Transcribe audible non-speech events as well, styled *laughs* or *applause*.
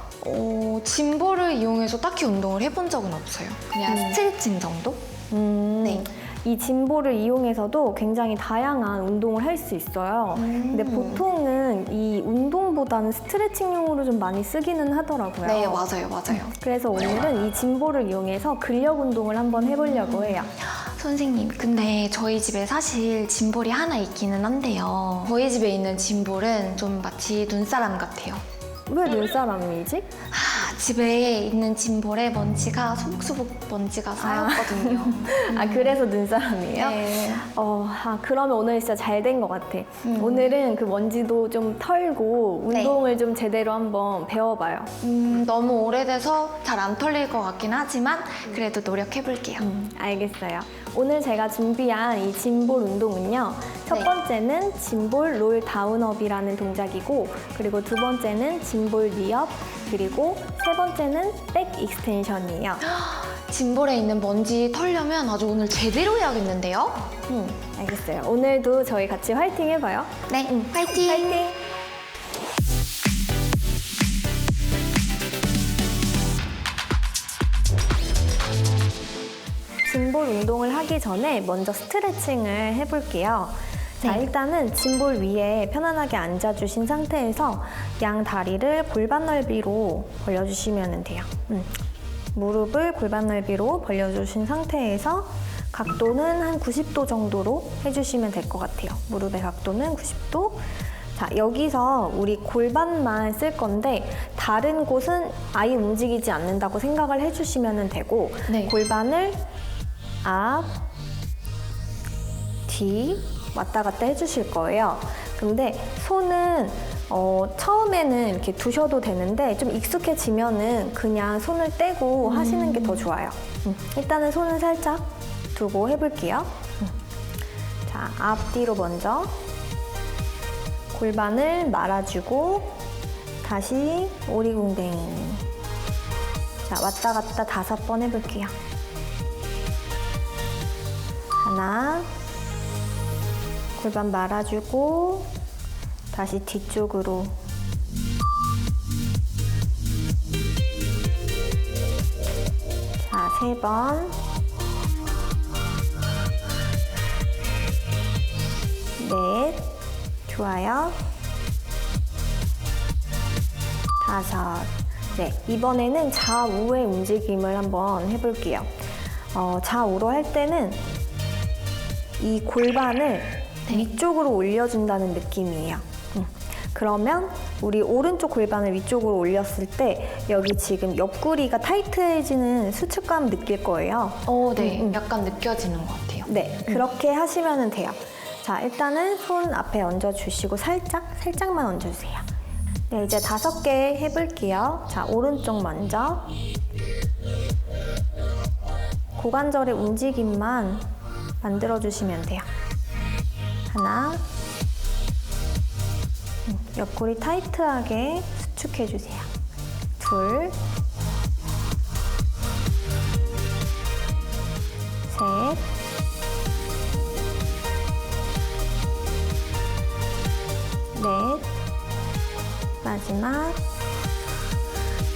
어, 짐볼을 이용해서 딱히 운동을 해본 적은 없어요. 그냥 음. 스트레칭 정도? 음, 네. 이 짐볼을 이용해서도 굉장히 다양한 운동을 할 수 있어요. 음. 근데 보통은 이 운동보다는 스트레칭용으로 좀 많이 쓰기는 하더라고요. 네, 맞아요, 맞아요. 그래서 오늘은 이 짐볼을 이용해서 근력 운동을 한번 해보려고 해요. 선생님, 근데 저희 집에 사실 짐볼이 하나 있기는 한데요. 저희 집에 있는 짐볼은 좀 마치 눈사람 같아요. 왜 눈사람이지? 아, 집에 있는 짐볼에 먼지가 소복소복 먼지가 쌓였거든요. *laughs* 아 그래서 눈사람이에요? 네. 어, 아, 그러면 오늘 진짜 잘 된 것 같아. 음. 오늘은 그 먼지도 좀 털고 네. 운동을 좀 제대로 한번 배워봐요. 음, 너무 오래돼서 잘 안 털릴 것 같긴 하지만 그래도 노력해볼게요. 음, 알겠어요. 오늘 제가 준비한 이 짐볼 운동은요. 첫 네. 번째는 짐볼 롤 다운업이라는 동작이고, 그리고 두 번째는 짐볼 리업, 그리고 세 번째는 백 익스텐션이에요. *gasps* 짐볼에 있는 먼지 털려면 아주 오늘 제대로 해야겠는데요? 음, 알겠어요. 오늘도 저희 같이 화이팅 해봐요. 네, 화이팅! 화이팅! 짐볼 운동을 하기 전에 먼저 스트레칭을 해볼게요. 자, 네. 일단은 짐볼 위에 편안하게 앉아주신 상태에서 양 다리를 골반 넓이로 벌려주시면 돼요. 음. 무릎을 골반 넓이로 벌려주신 상태에서 각도는 한 90도 정도로 해주시면 될 것 같아요. 무릎의 각도는 90도. 자, 여기서 우리 골반만 쓸 건데 다른 곳은 아예 움직이지 않는다고 생각을 해주시면 되고 네. 골반을 앞, 뒤 왔다 갔다 해주실 거예요. 근데 손은 어, 처음에는 이렇게 두셔도 되는데 좀 익숙해지면은 그냥 손을 떼고 하시는 게 더 좋아요. 음, 일단은 손을 살짝 두고 해볼게요. 음. 자, 앞뒤로 먼저 골반을 말아주고 다시 오리궁댕이. 자, 왔다 갔다 다섯 번 해볼게요. 하나, 골반 말아주고 다시 뒤쪽으로 자, 세 번. 넷. 좋아요. 다섯. 네, 이번에는 좌우의 움직임을 한번 해볼게요. 어, 좌우로 할 때는 이 골반을 위쪽으로 올려준다는 느낌이에요. 음. 그러면 우리 오른쪽 골반을 위쪽으로 올렸을 때 여기 지금 옆구리가 타이트해지는 수축감 느낄 거예요. 어, 네. 음, 음. 약간 느껴지는 것 같아요. 네, 그렇게 하시면 돼요. 자, 일단은 손 앞에 얹어주시고 살짝, 살짝만 얹어주세요. 네, 이제 다섯 개 해볼게요. 자, 오른쪽 먼저. 고관절의 움직임만 만들어주시면 돼요. 하나. 음, 옆구리 타이트하게 수축해주세요. 둘. 셋. 넷, 마지막